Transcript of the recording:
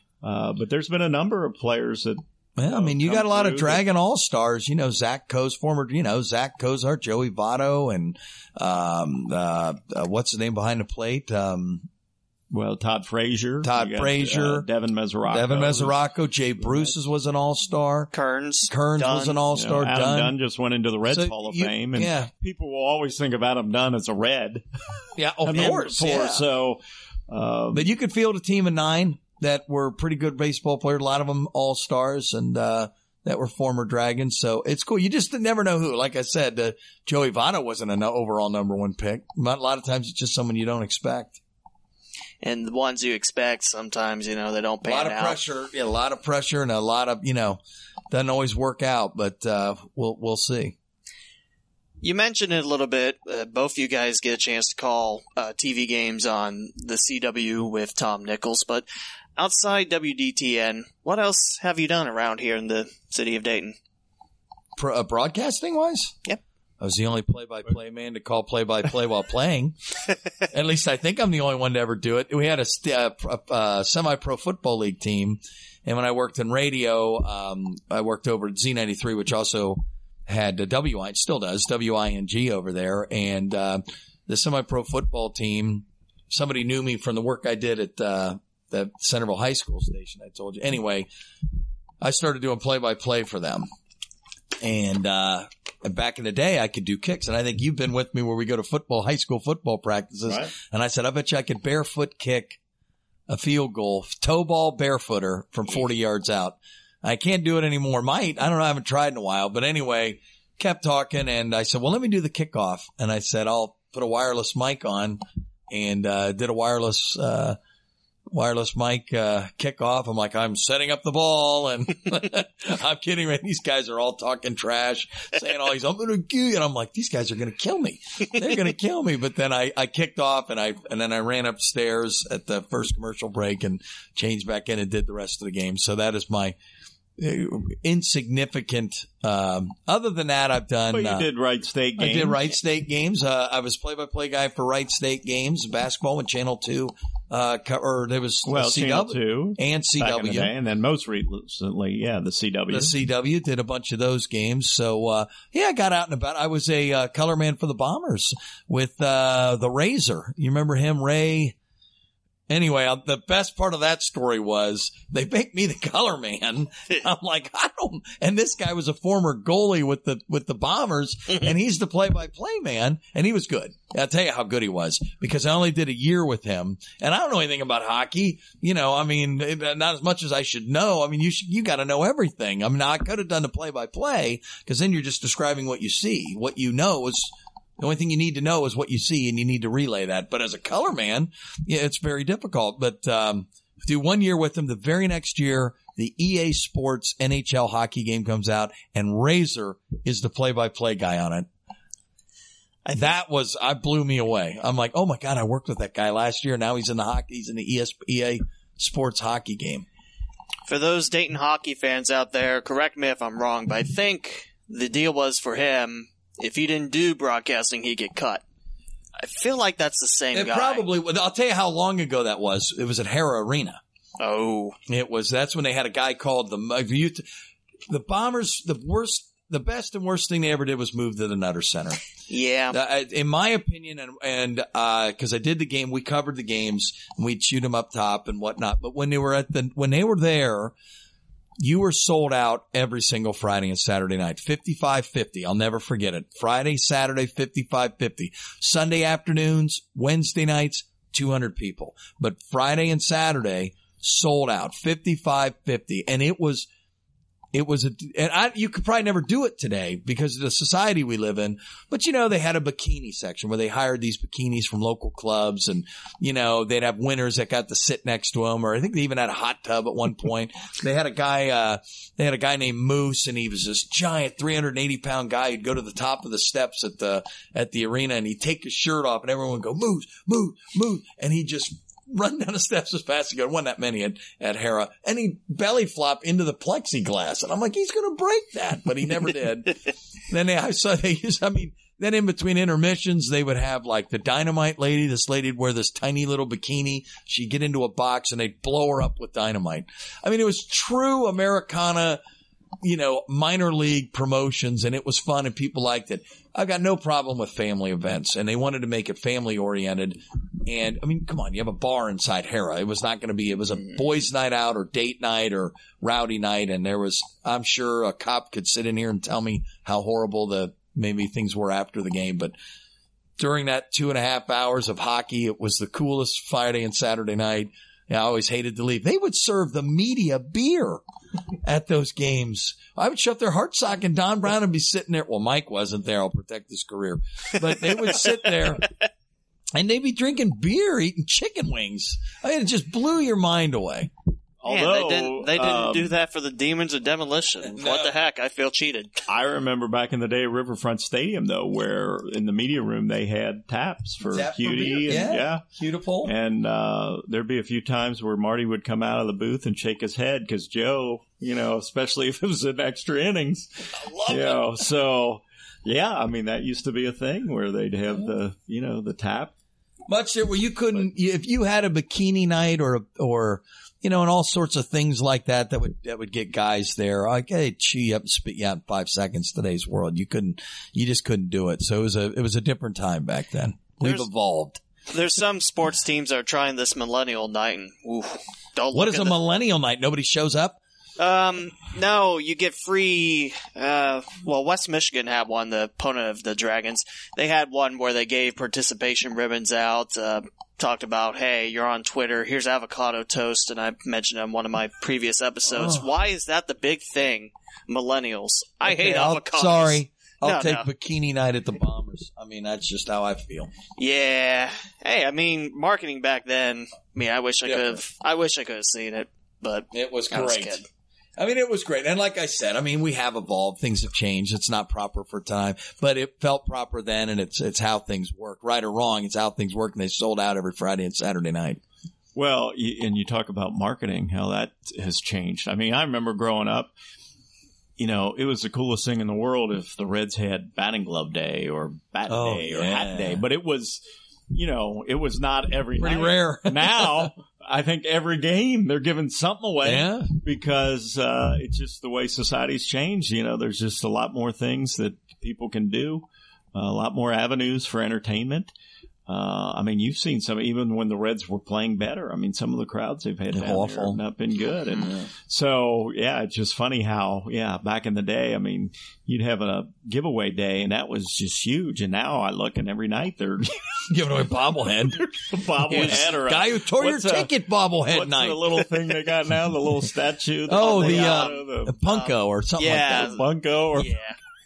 uh, but there's been a number of players that, Well, I mean, you got a lot of. Dragon All Stars. You know, Zach Coz, former, you know, Zach Cozart, Joey Votto, and um, uh, uh, what's the name behind the plate? Um, well, Todd Frazier, Todd got, Frazier, uh, Devin Mesoraco, Devin Mesoraco, Jay Bruce's was an All Star. Kearns. Kearns Dunn. was an All You know, Star. Adam Dunn. Dunn just went into the Reds So Hall of you- Fame, and yeah. people will always think of Adam Dunn as a Red. Yeah, of I mean, course. for- yeah. So, um, But you could field a team of nine that were pretty good baseball players. A lot of them all stars and, uh, that were former Dragons. So it's cool. You just never know who. Like I said, uh, Joey Votto wasn't an overall number one pick. A lot of times it's just someone you don't expect. And the ones you expect, sometimes, you know, they don't pay attention. A lot of out. pressure. Yeah, a lot of pressure and a lot of, you know, doesn't always work out, but, uh, we'll, we'll see. You mentioned it a little bit. Uh, both of you guys get a chance to call uh, TV games on the CW with Tom Nichols, but outside WDTN, what else have you done around here in the city of Dayton? Pro, uh, broadcasting wise? Yep. I was the only play-by-play man to call play-by-play while playing. At least I think I'm the only one to ever do it. We had a, st- uh, a, a semi-pro football league team, and when I worked in radio, um, I worked over at Z93, which also had a WI, still does WING over there, and uh, the semi-pro football team. Somebody knew me from the work I did at uh, the Centerville High School station. I told you anyway. I started doing play-by-play for them, and uh, back in the day, I could do kicks. And I think you've been with me where we go to football, high school football practices. Right. And I said, I bet you I could barefoot kick a field goal, toe ball barefooter from 40 yards out. I can't do it anymore. Might. I don't know. I haven't tried in a while. But anyway, kept talking and I said, well, let me do the kickoff. And I said, I'll put a wireless mic on and, uh, did a wireless, uh, wireless mic, uh, kickoff. I'm like, I'm setting up the ball and I'm kidding, man. These guys are all talking trash, saying all these, I'm going to kill you. And I'm like, these guys are going to kill me. They're going to kill me. But then I, I kicked off and I, and then I ran upstairs at the first commercial break and changed back in and did the rest of the game. So that is my, insignificant. Um, other than that, I've done. But you uh, did Wright State I did Wright State games. Uh, I was play-by-play guy for Wright State games, basketball and Channel Two. Uh, or there was Well, CW Channel 2. and in the CW. and then most recently, yeah, the CW. The CW did a bunch of those games. So, uh, yeah, I got out and about. I was a uh, color man for the Bombers with, uh, the Razor. You remember him, Ray? Anyway, uh, the best part of that story was they make me the color man. I'm like, I don't, and this guy was a former goalie with the, with the Bombers and he's the play by play man and he was good. I'll tell you how good he was because I only did a year with him and I don't know anything about hockey. You know, I mean, not as much as I should know. I mean, you should, you got to know everything. I mean, I could have done the play by play because then you're just describing what you see. What you know is the only thing you need to know is what you see and you need to relay that. But as a color man, yeah, it's very difficult. But, um, do one year with them. The very next year, the EA Sports NHL hockey game comes out and Razor is the play by play guy on it. that was, I blew me away. I'm like, oh my God, I worked with that guy last year. Now he's in the hockey, he's in the ES, EA Sports hockey game. For those Dayton hockey fans out there, correct me if I'm wrong, but I think the deal was for him, if he didn't do broadcasting, he'd get cut. I feel like that's the same It guy. probably, I'll tell you how long ago that was. It was at Hara Arena. Oh, It was that's when they had a guy called the the Bombers. The worst, the best and worst thing they ever did was move to the Nutter Center. yeah. Uh, in my opinion, and and because I did the game, we covered the games and we'd shoot them up top and whatnot. But when they were at the when they were there, you were sold out every single Friday and Saturday night. 55-50. I'll never forget it. Friday, Saturday, 55-50. Sunday afternoons, Wednesday nights, 200 people. But Friday and Saturday, sold out. 55-50. And it was, it was a, and I, you could probably never do it today because of the society we live in. But you know, they had a bikini section where they hired these bikinis from local clubs and, you know, they'd have winners that got to sit next to them or I think they even had a hot tub at one point. they had a guy, uh, they had a guy named Moose and he was this giant 380 pound guy. He'd go to the top of the steps at the, at the arena and he'd take his shirt off and everyone would go, Moose, Moose, Moose. And he just run down the steps as fast as he could. Wasn't that many at, at Hara. And he belly flop into the plexiglass. And I'm like, he's going to break that, but he never did. then they, I saw they use, I mean, then in between intermissions, they would have like the dynamite lady. This lady'd wear this tiny little bikini. She'd get into a box and they'd blow her up with dynamite. I mean, it was true Americana, you know, minor league promotions and it was fun and people liked it. I've got no problem with family events and they wanted to make it family oriented. And I mean, come on, you have a bar inside Hara. It was not going to be, it was a mm-hmm. boys night out or date night or rowdy night. And there was, I'm sure a cop could sit in here and tell me how horrible the maybe things were after the game. But during that two and a half hours of hockey, it was the coolest Friday and Saturday night. I always hated to leave. They would serve the media beer at those games. I would shut their Hartsock and Don Brown would be sitting there. Well, Mike wasn't there. I'll protect his career, but they would sit there and they'd be drinking beer, eating chicken wings. I mean, it just blew your mind away. Man, Although they didn't, they didn't um, do that for the Demons of Demolition. No. What the heck? I feel cheated. I remember back in the day at Riverfront Stadium though, where in the media room they had taps for Tap cutie beer, and yeah. yeah. Beautiful. And uh, there'd be a few times where Marty would come out of the booth and shake his head because Joe, you know, especially if it was in extra innings, I love you it. know, so Yeah, I mean that used to be a thing where they'd have the you know the tap. Much there where you couldn't, if you had a bikini night or, or, you know, and all sorts of things like that, that would, that would get guys there. Like, hey, chew you up and spit you out in five seconds. Today's world. You couldn't, you just couldn't do it. So it was a, it was a different time back then. We've There's- evolved. There's some sports teams that are trying this millennial night, and ooh, don't What is a millennial night? Nobody shows up? Um, no, you get free. Uh, well, West Michigan had one. The opponent of the Dragons, they had one where they gave participation ribbons out. Uh, talked about, hey, you're on Twitter. Here's avocado toast, and I mentioned on one of my previous episodes. Oh. Why is that the big thing? Millennials. I hate Okay, I'll- avocados. Sorry. I'll No, take no. bikini night at the Bombers. I mean, that's just how I feel. Yeah. Hey, I mean, marketing back then. I mean, I wish I could have. I wish I could have seen it, but It was was great. kid. I mean, it was great. And like I said, I mean, we have evolved. Things have changed. It's not proper for time, but it felt proper then. And it's, it's how things work. Right or wrong, it's how things work. And they sold out every Friday and Saturday night. Well, and you talk about marketing, how that has changed. I mean, I remember growing up, you know, it was the coolest thing in the world if the Reds had batting glove day or bat Oh, day or yeah. hat day, but it was, you know, it was not every Pretty night. rare. now, I think every game they're giving something away Yeah. because uh, it's just the way society's changed. You know, there's just a lot more things that people can do, a lot more avenues for entertainment. Uh, I mean, you've seen some, even when the Reds were playing better. I mean, some of the crowds they've had Awful. have not been good. And so, yeah, it's just funny how, yeah, back in the day, I mean, you'd have a giveaway day and that was just huge. And now I look and every night they're Giving away bobblehead. bobblehead or a- Guy who tore your a- ticket bobblehead What's night. the little thing they got now? The little statue? Oh, the, avocado, A the Funko or something yeah. like that. Funko or Yeah.